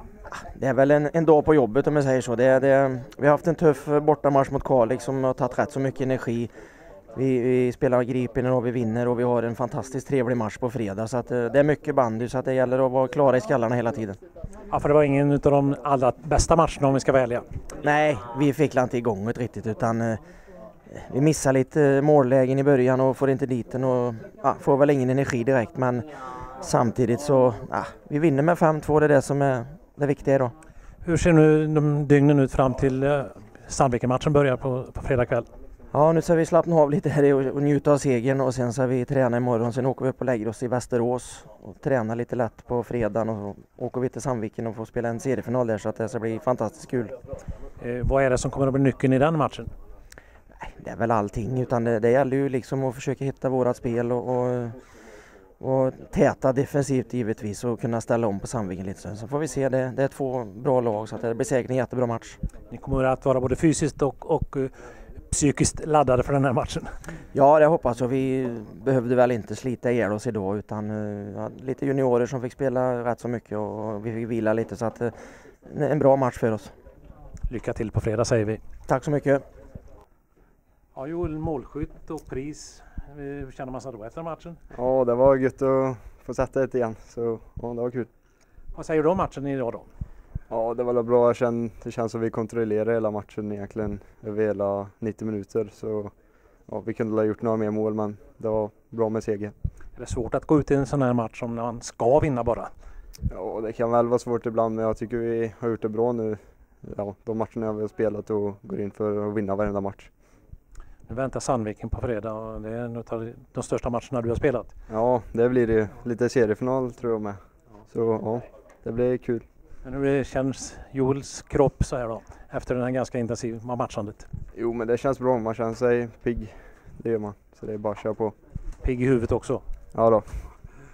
Det är väl en, en dag på jobbet om jag säger så. Det, det, vi har haft en tuff bortamatch mot Kalix som har tagit rätt så mycket energi. Vi, vi spelar Gripen och vi vinner och vi har en fantastiskt trevlig match på fredag. Så att, eh, det är mycket bandy så att det gäller att vara klara i skallarna hela tiden. Ja, för det var ingen av de allra bästa matcherna om vi ska välja. Nej, vi fick inte igång det riktigt utan eh, vi missar lite mållägen i början och får inte dit den och ja, får väl ingen energi direkt men samtidigt så, ja, vi vinner med 5-2, det är det som är det viktiga idag. Hur ser nu de dygnen ut fram till eh, Sandviken-matchen börjar på, på fredag kväll? Ja, nu ska vi slappna av lite här och, och njuta av segern och sen ska vi träna imorgon. Sen åker vi upp och lägger oss i Västerås och tränar lite lätt på fredagen och så åker vi till Sandviken och får spela en seriefinal där så att det ska bli fantastiskt kul. Eh, vad är det som kommer att bli nyckeln i den matchen? Det är väl allting utan det, det gäller ju liksom att försöka hitta vårat spel och, och, och täta defensivt givetvis och kunna ställa om på Sandviken lite. Så får vi se, det, det är två bra lag så det blir säkert en jättebra match. Ni kommer att vara både fysiskt och, och eh, psykiskt laddade för den här matchen? Ja, det hoppas jag. Vi behövde väl inte slita ihjäl oss idag utan uh, lite juniorer som fick spela rätt så mycket och vi fick vila lite så att uh, en bra match för oss. Lycka till på fredag säger vi. Tack så mycket. Ja, Joel, målskytt och pris. Hur känner man sig då efter matchen? Ja, det var gött att få sätta ett igen, så ja, det var kul. Vad säger du om matchen idag då? Ja, det var bra. Det känns som vi kontrollerade hela matchen egentligen över hela 90 minuter. Så ja, vi kunde ha gjort några mer mål, men det var bra med seger. Är det svårt att gå ut i en sån här match som man ska vinna bara? Ja, det kan väl vara svårt ibland, men jag tycker vi har gjort det bra nu. Ja, de matcherna vi har spelat och går in för att vinna varenda match. Nu väntar Sandviken på fredag och det är en av de största matcherna du har spelat. Ja, det blir det. Lite seriefinal tror jag med. Så ja, det blir kul. Men hur känns Joels kropp så här då? Efter det här ganska intensiva matchandet? Jo, men det känns bra. Man känner sig pigg. Det gör man. Så det är bara att köra på. Pigg i huvudet också? Ja då.